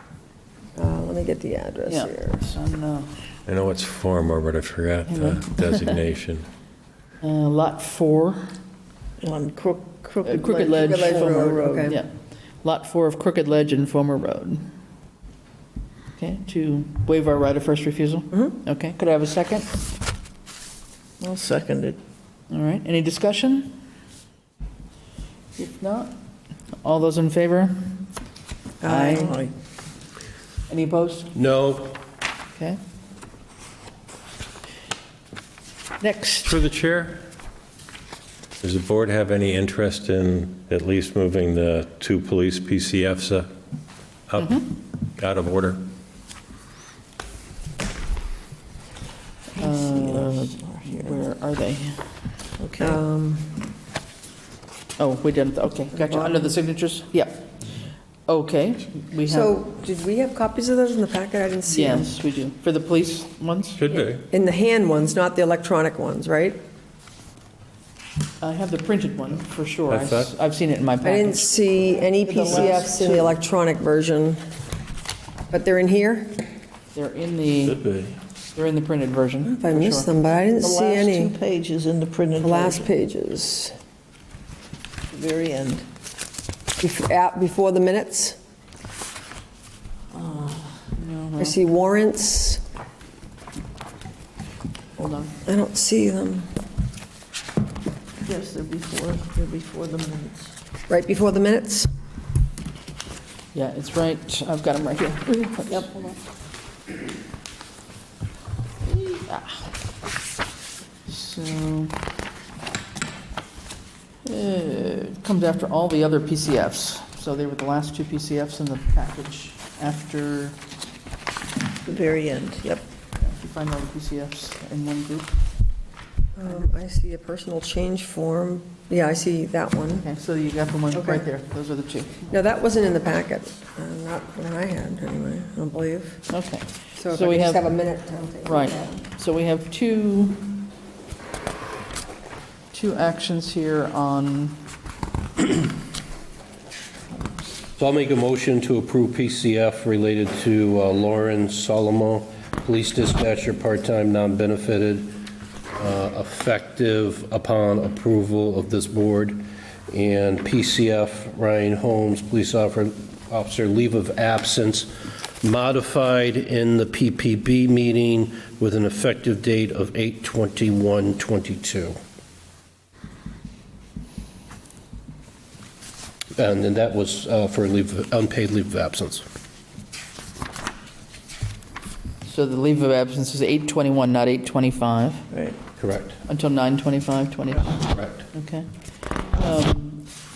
uh, let me get the address Yeah, here. it's on, uh, I know it's former, but I forgot the designation. uh, Lot 4, On Crook- uh, Crooked Crooked Ledge. Crooked Ledge Fulmer Road, okay. Yeah. Lot 4 of Crooked Ledge and Fulmer Road. Okay, to waive our right of first refusal? Mm-hmm. Okay, could I have a second? I'll second it. All right, any discussion? If not, all those in favor? Aye. Any opposed? No, Okay. Next, through the chair. Does the board have any interest in at least moving the two police PCFs up- up, out of order? uh, where are they? Okay, Um, Oh, we didn't, okay, gotcha, under the signatures? Yeah. Okay, we have, So did we have copies of those in the packet? I didn't see them. yes, we do. For the police ones? Should be. In the hand ones, not the electronic ones, right? I have the printed one, for sure. I I've thought- I've seen it in my I didn't package. see any The last PCFs in the two. electronic version, but they're in here? They're in the, Should be. they're in the printed version, If I for missed sure. them, but I didn't the see last two any. pages in the printed The last version, pages. the very end. Bef- at- Before the minutes? Uh, No, I well, see warrants. Hold on. I don't see them. Yes, they're before, they're before the minutes. Right before the minutes? Yeah, it's right, I've got them right here. Yep, hold on. Ah. So, uh, it comes after all the other PCFs. So they were the last two PCFs in the package after, if The very end, yep. you find all the PCFs in one group. Um, I see a personal change form. Yeah, I see that one. Okay, so you got the one Okay. right there, those are the two. No, that wasn't in the packet. Uh, Not what I had, anyway, I don't believe. Okay. So if So I we just have- have a minute, I'll take a Right, look at it. so we have two, two actions here on, So I'll make a motion to approve PCF related to uh, Lauren Solomo, police dispatcher, part-time, non-benefited, uh, effective upon approval of this board, and PCF Ryan Holmes, police officer, officer leave of absence, modified in the PPB meeting with an effective date of 8/21/22. And then that was uh, for leave, unpaid leave of absence. so the leave of absence is 8:21, not 8:25, Right. Correct. until 9:25, 25, Correct. okay. Um,